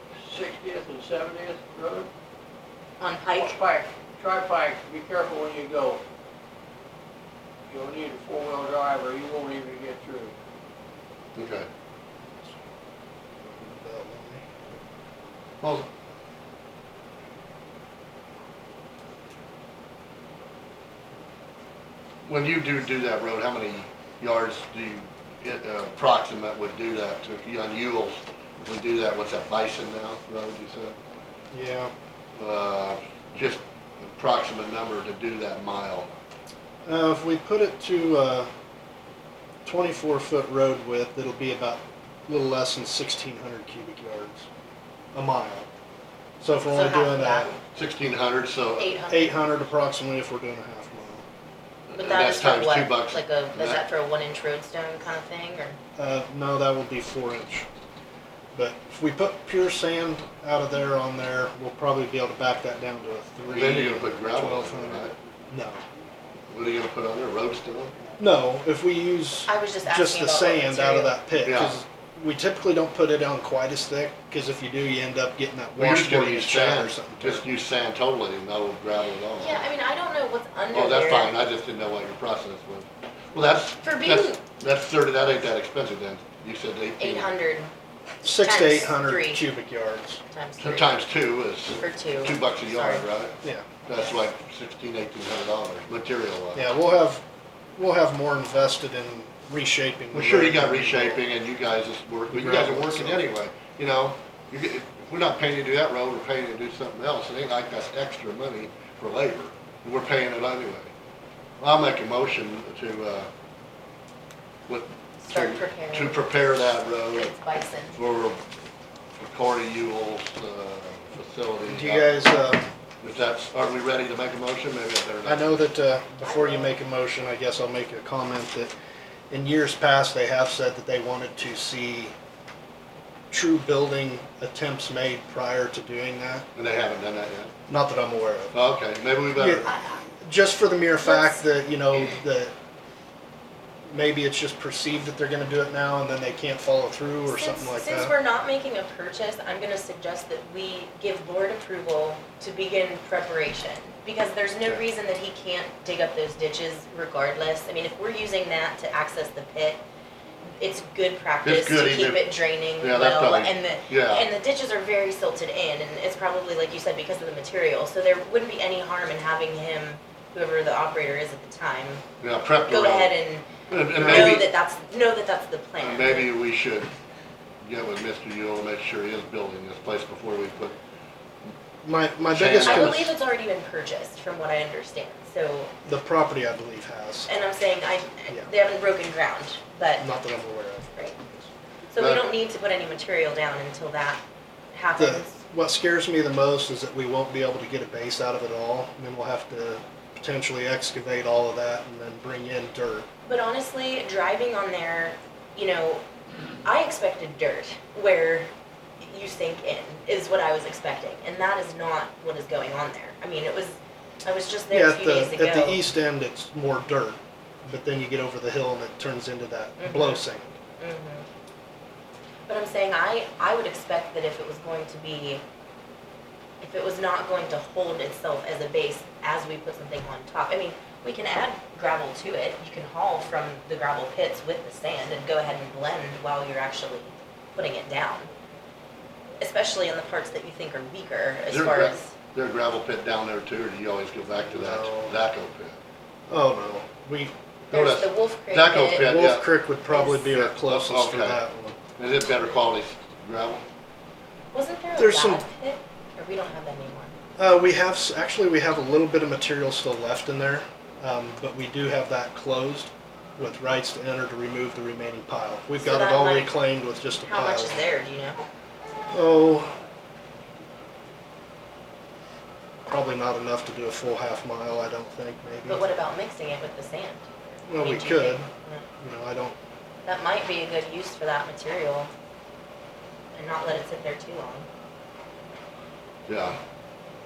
Sixtieth and Seventieth Road? on Pike. Pike, try Pike, be careful when you go. You'll need a four-wheel drive or you won't even get through. Okay. Well, when you do do that road, how many yards do you, it, uh, approximate would do that to, you on Yule's? Would do that, what's that, Bison now, road you said? Yeah, Uh, just approximate number to do that mile. uh, if we put it to, uh, twenty-four foot road width, it'll be about a little less than sixteen hundred cubic yards a mile. So if we're So only half of doing that. that, Sixteen hundred, so. Eight hundred. eight hundred approximately if we're doing a half mile. But and that that's is for times what? two bucks. Like a, And is that that- for a one inch road stone kind of thing or? Uh, no, that would be four inch. But if we put pure sand out of there on there, we'll probably be able to back that down to a three. Then you're gonna put gravel on it, 1200. right? No, What are you gonna put on there, road stone? no, if we use I was just just asking the about what sand out material. of that pit, cause we typically don't put it on quite as thick, cause if you do, you end up getting that Well, you're just gonna washboard in the use shot or sand, something. just use sand totally, no gravel at all. Yeah, I mean, I don't know what's under there. Oh, that's fine, I just didn't know what your process was. Well, that's, For that's, being- that's thirty, that ain't that expensive then, you said eighteen. Eight hundred Six to times eight hundred three. cubic yards, times three. So times two is Or two. two bucks a yard, Sorry. right? yeah, That's like sixteen, eighteen hundred dollars, material wise. yeah, we'll have, we'll have more invested in reshaping. the Well, sure, you road. got reshaping and you guys just work, you guys are Gravel, working so. anyway, you know? You get, if we're not paying you to do that road, we're paying you to do something else, it ain't like that's extra money for labor, we're paying it anyway. I'll make a motion to, uh, with, Start to, preparing. to prepare that road It's bison. for for Corey Yule's, uh, facility. Do you guys, uh, If that's, are we ready to make a motion, maybe I better. I know that, uh, before you make a motion, I guess I'll make a comment that in years past, they have said that they wanted to see true building attempts made prior to doing that, And they haven't done that yet, Oh, not that I'm aware of. okay, maybe we better. Yeah. Just for the mere Let's- fact that, you know, that maybe it's just perceived that they're gonna do it now and then they can't follow through or something Since- like Since that. we're not making a purchase, I'm gonna suggest that we give board approval to begin preparation. Because there's no Okay. reason that he can't dig up those ditches regardless. I mean, if we're using that to access the pit, it's good practice good, to keep even- it draining Yeah, that's well. probably- And the, yeah. and the ditches are very silted in and it's probably, like you said, because of the material. So there wouldn't be any harm in having him, whoever the operator is at the time, Yeah, prep the go road. ahead and And- and know maybe- that that's, know that that's the And plan. maybe we should get with Mr. Yule and make sure he is building this place before we put, My, my Sand. biggest, I Because- believe it's already been purchased, from what I understand, so, con- the property I believe has, and I'm saying I, Yeah. they haven't broken ground, but, not that I'm aware of. right. So we But- don't need to put any material down until that The, happens. what scares me the most is that we won't be able to get a base out of it all, and then we'll have to potentially excavate all of that and then bring in dirt. But honestly, driving on there, you know, I expected dirt where you sink in, is what I was expecting, and that is not what is going on there. I mean, it was, I was just there Yeah, a at few the, days ago. at the east end, it's more dirt, but then you get over the hill and it turns into Mhm. that blow sand. Mhm. Mm-hmm. But I'm saying, I, I would expect that if it was going to be, if it was not going to hold itself as a base as we put something on top, I mean, we can add gravel to it, you can haul from the gravel pits with the sand and go ahead and blend while you're actually putting it down. Especially in the parts that you think are weaker as They're far gra- as, their gravel pit down there too, or do you always go back to that No. Zaco pit? Oh, no, we, No, there's the Wolf Creek pit. Zaco pit. Yeah, yeah. Wolf Creek would probably be our Yeah, closest for okay. that one. Is it better quality gravel? Wasn't there a There's some- bad pit? Or we don't have that anymore? Uh, we have, s- actually, we have a little bit of material still left in there, um, but we do have that closed with rights to enter to remove the remaining pile. We've So got that it all might- reclaimed with just a pile. How much is there, do you know? Oh, probably not enough to do a full half mile, I don't think, maybe. But what about mixing it with the sand? Well, we Do you could, think- yeah. you know, I don't, That might be a good use for that material and not let it sit there too long. Yeah.